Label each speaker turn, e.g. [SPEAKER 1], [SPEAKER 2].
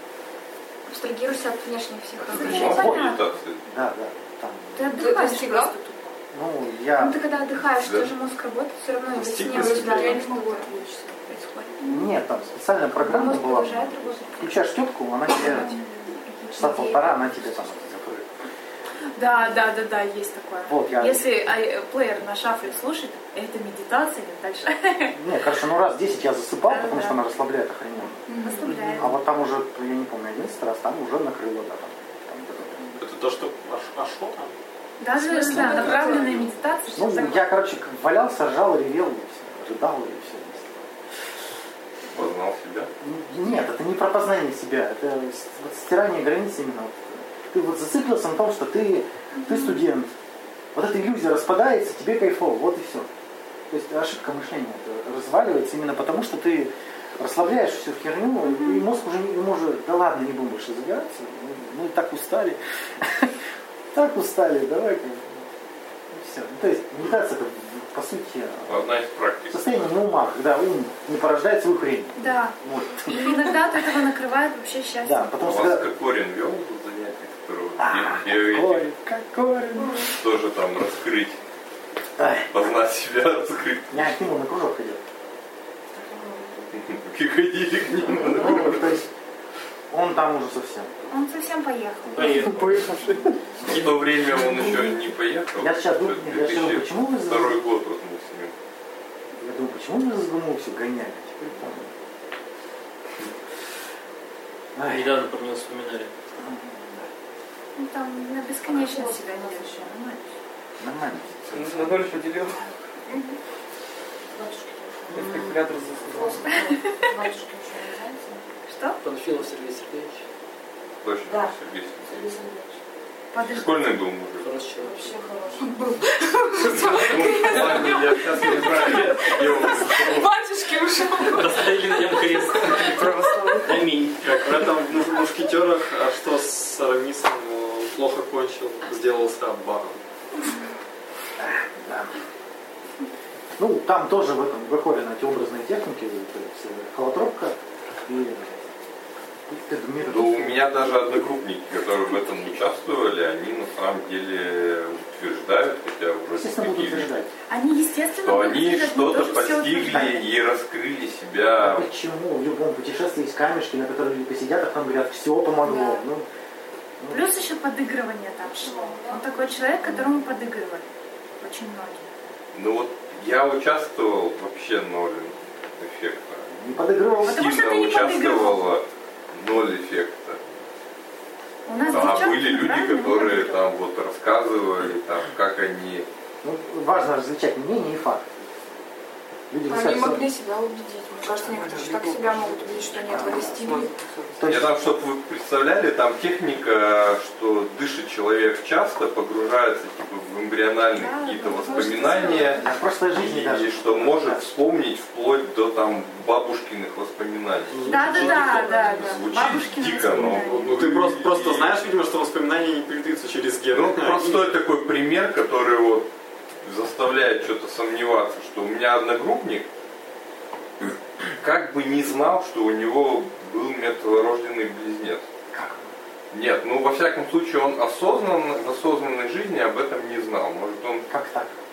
[SPEAKER 1] Абстрагируйся от внешних всех
[SPEAKER 2] Ну,
[SPEAKER 1] раздражителей.
[SPEAKER 2] по медитации.
[SPEAKER 3] Да, да, там.
[SPEAKER 1] Ты
[SPEAKER 4] Ты
[SPEAKER 1] отдыхаешь
[SPEAKER 4] достигал?
[SPEAKER 1] просто тут.
[SPEAKER 3] Ну,
[SPEAKER 1] Ну,
[SPEAKER 3] я...
[SPEAKER 1] ты когда отдыхаешь,
[SPEAKER 2] Да.
[SPEAKER 1] тоже мозг работает, все равно его
[SPEAKER 5] Достиг
[SPEAKER 1] сильнее
[SPEAKER 5] высоты.
[SPEAKER 1] всегда
[SPEAKER 4] Я не могу.
[SPEAKER 1] происходит.
[SPEAKER 3] Нет, там специальная программа
[SPEAKER 1] Мозг
[SPEAKER 3] была.
[SPEAKER 1] продолжает работать.
[SPEAKER 3] Включаешь тетку, она тебе часа полтора, она тебе там это закроет.
[SPEAKER 6] Да, да, да, да, есть такое.
[SPEAKER 3] Вот, я...
[SPEAKER 6] Если а, э, плеер на шафле слушает, это медитация, идет дальше
[SPEAKER 3] Не, короче, ну раз 10 я засыпал,
[SPEAKER 6] Да,
[SPEAKER 3] потому
[SPEAKER 6] да.
[SPEAKER 3] что она расслабляет охрененно.
[SPEAKER 6] расслабляет.
[SPEAKER 3] А вот там уже, я не помню, 11 раз, там уже накрыло, да, там. там вот это прям.
[SPEAKER 5] Это то, что... А, ш- а что там?
[SPEAKER 6] Даже
[SPEAKER 1] смысле,
[SPEAKER 6] да,
[SPEAKER 1] это
[SPEAKER 6] направленная медитация, всё
[SPEAKER 3] Ну,
[SPEAKER 6] такое.
[SPEAKER 3] я, короче, как валялся, ржал, ревел, и всё, рыдал, и все.
[SPEAKER 2] Познал себя.
[SPEAKER 3] Нет, это не про познание себя, это с- вот стирание границ именно. Вот. Ты вот зациклился на том, что ты, ты студент. Вот эта иллюзия распадается, тебе кайфово, вот и все. То есть ошибка мышления это разваливается именно потому, что ты расслабляешь всю херню, и мозг уже не может, да ладно, не будем больше забираться, мы, мы так устали, так устали, давай-ка. Все. то есть медитация это по сути
[SPEAKER 2] Одна из практик.
[SPEAKER 3] состояние не ума, когда ум не порождает свою хрень.
[SPEAKER 6] Да.
[SPEAKER 3] Вот.
[SPEAKER 6] И иногда от этого накрывает вообще счастье.
[SPEAKER 3] Да,
[SPEAKER 2] У
[SPEAKER 3] потому что
[SPEAKER 2] вас
[SPEAKER 3] когда...
[SPEAKER 2] как корень вел тут занятие, которого я- я видел,
[SPEAKER 3] Корень, как корень.
[SPEAKER 2] тоже там раскрыть,
[SPEAKER 3] Ай,
[SPEAKER 2] познать себя, раскрыть.
[SPEAKER 3] Я к нему на кружок ходил.
[SPEAKER 2] Приходили к нему.
[SPEAKER 3] Ну, то есть он там уже совсем.
[SPEAKER 6] Он совсем поехал.
[SPEAKER 7] А
[SPEAKER 8] Поехавший.
[SPEAKER 2] В то время он еще не поехал.
[SPEAKER 3] Я сейчас думаю, я сейчас думаю,
[SPEAKER 2] 2002
[SPEAKER 3] почему вы за-
[SPEAKER 2] год вот мы с ним.
[SPEAKER 3] Я думаю, почему мы за ГМУ все гоняли? Теперь помню. Ай,
[SPEAKER 7] Недавно про него вспоминали.
[SPEAKER 6] Ну, там на бесконечно себя не
[SPEAKER 3] нормально.
[SPEAKER 8] Анатолий поделил. Это калькулятор засунул.
[SPEAKER 9] Батюшки еще не знаете?
[SPEAKER 6] Что?
[SPEAKER 10] Панфилов Сергей Сергеевич.
[SPEAKER 2] Точно,
[SPEAKER 9] Да.
[SPEAKER 2] Сергей Сергеевич.
[SPEAKER 9] Сергей Сергеевич.
[SPEAKER 6] Подожди.
[SPEAKER 2] Школьный был мужик.
[SPEAKER 10] Хороший человек.
[SPEAKER 9] Вообще хороший.
[SPEAKER 2] Ну, ладно, я сейчас не знаю. Я его-
[SPEAKER 4] Батюшки ушел.
[SPEAKER 7] Поставили на нем крест. Аминь.
[SPEAKER 5] Как в этом в мушкетерах, а что с Арамисом э, плохо кончил, сделался баром.
[SPEAKER 3] Да. Ну, там тоже в этом выходят эти образные техники, то есть э, холотропка и э, мир.
[SPEAKER 2] Ну, у меня даже одногруппники, которые в этом участвовали, они на самом деле утверждают, хотя вроде
[SPEAKER 3] Естественно, буду
[SPEAKER 2] такие люди,
[SPEAKER 3] утверждать.
[SPEAKER 6] Они, естественно,
[SPEAKER 2] что
[SPEAKER 6] будут
[SPEAKER 2] они
[SPEAKER 6] бежать, мы
[SPEAKER 2] что-то
[SPEAKER 6] тоже всё
[SPEAKER 2] постигли
[SPEAKER 6] утверждаем.
[SPEAKER 2] и раскрыли
[SPEAKER 3] А
[SPEAKER 2] себя.
[SPEAKER 3] почему в любом путешествии есть камешки, на которые люди посидят, а потом говорят, все помогло.
[SPEAKER 6] Да.
[SPEAKER 3] Ну,
[SPEAKER 6] Плюс еще подыгрывание там шло. Он такой человек, которому подыгрывали. Очень многие.
[SPEAKER 2] Ну вот я участвовал вообще ноль эффекта.
[SPEAKER 3] Не подыгрывал.
[SPEAKER 6] Потому что
[SPEAKER 2] Сильно
[SPEAKER 6] ты не
[SPEAKER 2] участвовала, ноль эффекта.
[SPEAKER 6] У нас
[SPEAKER 2] а
[SPEAKER 6] девчонки
[SPEAKER 2] были люди,
[SPEAKER 6] правильно
[SPEAKER 2] которые
[SPEAKER 6] делают.
[SPEAKER 2] там вот рассказывали, там, как они
[SPEAKER 3] Ну, важно различать мнение и факт. Люди
[SPEAKER 4] Они
[SPEAKER 3] высказываются-
[SPEAKER 4] могли себя убедить. Мне кажется, некоторые же так себя могут убедить, что нет, вы достигли. Ну,
[SPEAKER 3] То
[SPEAKER 2] Я
[SPEAKER 3] есть-
[SPEAKER 2] там, чтобы вы представляли, там техника, что дышит человек часто, погружается типа, в эмбриональные какие-то воспоминания.
[SPEAKER 3] Да, в прошлой жизни
[SPEAKER 2] и
[SPEAKER 3] даже.
[SPEAKER 2] что может вспомнить вплоть до там бабушкиных воспоминаний.
[SPEAKER 6] Да, да, да, да, да.
[SPEAKER 2] Звучит
[SPEAKER 6] Бабушкины
[SPEAKER 2] дико, но...
[SPEAKER 6] воспоминания.
[SPEAKER 5] Ну ты просто, просто знаешь, видимо, что воспоминания не передаются через гены.
[SPEAKER 2] Ну, простой такой пример, который вот заставляет что-то сомневаться, что у меня одногруппник как бы не знал, что у него был метророжденный близнец. Нет, ну во всяком случае он осознанно, в осознанной жизни об этом не знал. Может он
[SPEAKER 3] Как так?